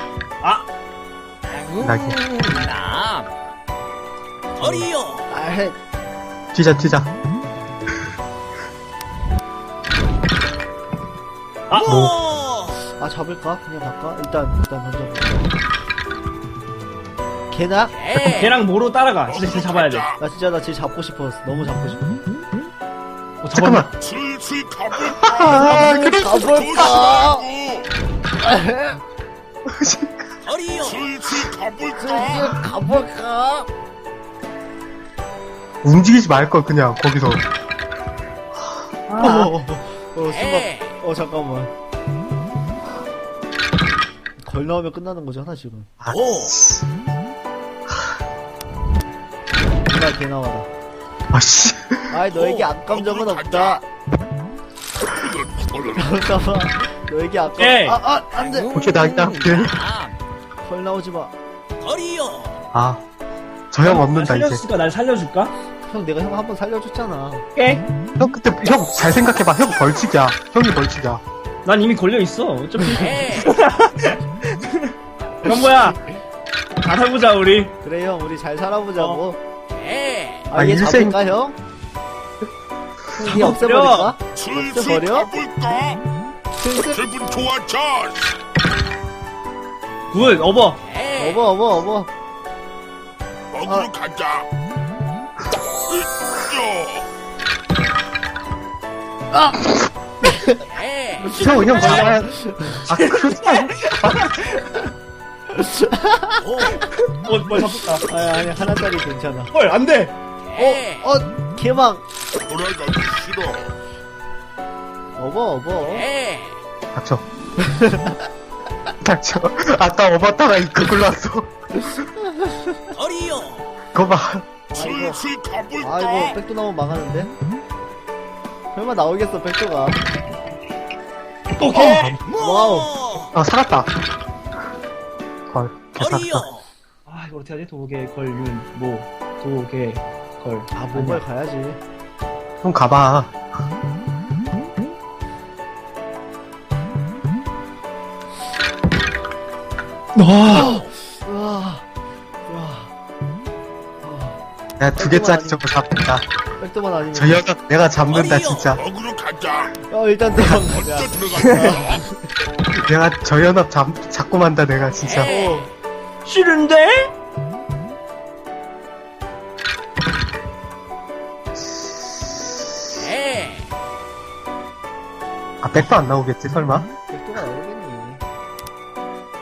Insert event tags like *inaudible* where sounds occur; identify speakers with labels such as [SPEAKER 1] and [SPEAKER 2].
[SPEAKER 1] 아,
[SPEAKER 2] 나게.
[SPEAKER 3] 아, 해.
[SPEAKER 2] 튀자, 튀자.
[SPEAKER 1] 아,
[SPEAKER 2] 뭐,
[SPEAKER 3] 아, 잡을까? 그냥 갈까? 일단, 일단 던져볼까? 걔나?
[SPEAKER 1] 걔랑 모로 따라가. 진짜 걔 잡아야 돼.
[SPEAKER 3] 나 진짜 나쟤 잡고 싶었어. 너무 잡고 싶어.
[SPEAKER 1] 어.
[SPEAKER 2] 잠깐만.
[SPEAKER 4] 슬슬 가볼까?
[SPEAKER 3] 아, 가볼까?
[SPEAKER 4] 슬슬 가볼까?
[SPEAKER 3] 슬슬 가볼까?
[SPEAKER 2] 움직이지 말 걸, 그냥, 거기서.
[SPEAKER 3] 어, 어, 어, 순간, 어, 잠깐만. 걸 나오면 끝나는 거잖아, 지금.
[SPEAKER 2] 아,
[SPEAKER 3] 제발 개 나와라.
[SPEAKER 2] 아씨.
[SPEAKER 3] 아이, 너에게 악감정은 없다. 잠깐만. 너에게 악감,
[SPEAKER 1] 에이.
[SPEAKER 3] 아, 아, 안 돼.
[SPEAKER 2] 오케이, 나 있다.
[SPEAKER 3] 걸 나오지 마.
[SPEAKER 2] 아. 저 형 없는다, 이제.
[SPEAKER 1] 살려줄까? 날 살려줄까?
[SPEAKER 3] 형, 내가 형 한 번 살려줬잖아.
[SPEAKER 1] 깨.
[SPEAKER 2] 형, 그때, 형, 잘 생각해봐. 형 벌칙이야. 형이 벌칙이야.
[SPEAKER 1] 난 이미 걸려 있어. 어차피. *laughs* 그럼 뭐야? 다 살보자 우리.
[SPEAKER 3] 그래, 형, 우리 잘 살아보자고. 아,
[SPEAKER 2] 아,
[SPEAKER 3] 얘
[SPEAKER 2] 인생-
[SPEAKER 3] 잡을까, 형? 형, 얘 없애버릴까?
[SPEAKER 4] 슬슬
[SPEAKER 3] 버려?
[SPEAKER 4] 가볼까?
[SPEAKER 3] 슬슬.
[SPEAKER 4] 기분 좋아, 자.
[SPEAKER 1] 굿 어버.
[SPEAKER 3] 어버, 어버, 어버.
[SPEAKER 4] 먹으러 가자. 으쌰.
[SPEAKER 2] 형, 형 잡아야. 아, 그렇다.
[SPEAKER 1] 어, 뭐 잡을까?
[SPEAKER 3] 아니, 아니, 하나짜리 괜찮아.
[SPEAKER 1] 헐 안 돼.
[SPEAKER 3] 어, 어, 개망.
[SPEAKER 4] 돌아가기 싫어.
[SPEAKER 3] 어버, 어버.
[SPEAKER 2] 닥쳐. 닥쳐. 아까 어바타가 그걸로 왔어. 그거 봐.
[SPEAKER 4] 슬슬 가볼까?
[SPEAKER 3] 아이고, 백도 나오면 망하는데? 설마 나오겠어, 백도가.
[SPEAKER 1] 오케이.
[SPEAKER 3] 와우.
[SPEAKER 2] 아, 살았다. 헐, 개 살았다.
[SPEAKER 1] 아 이거 어떻게 하지? 도개 걸윤 모 도개 걸.
[SPEAKER 3] 아, 모발 가야지.
[SPEAKER 2] 형 가봐.
[SPEAKER 1] 와.
[SPEAKER 2] 내가 두 개짜리 저거 잡는다.
[SPEAKER 3] 백도만 아니면.
[SPEAKER 2] 저 여자 내가 잡는다, 진짜.
[SPEAKER 4] 가자. 가자.
[SPEAKER 3] 어 일단 도망가자
[SPEAKER 4] 먼저 들어간다.
[SPEAKER 2] 내가 저 연합 잡, 자꾸 만다 내가 진짜
[SPEAKER 3] 어.
[SPEAKER 1] 싫은데?
[SPEAKER 2] 아 백도 안 나오겠지 설마?
[SPEAKER 3] 백도가 나오겠니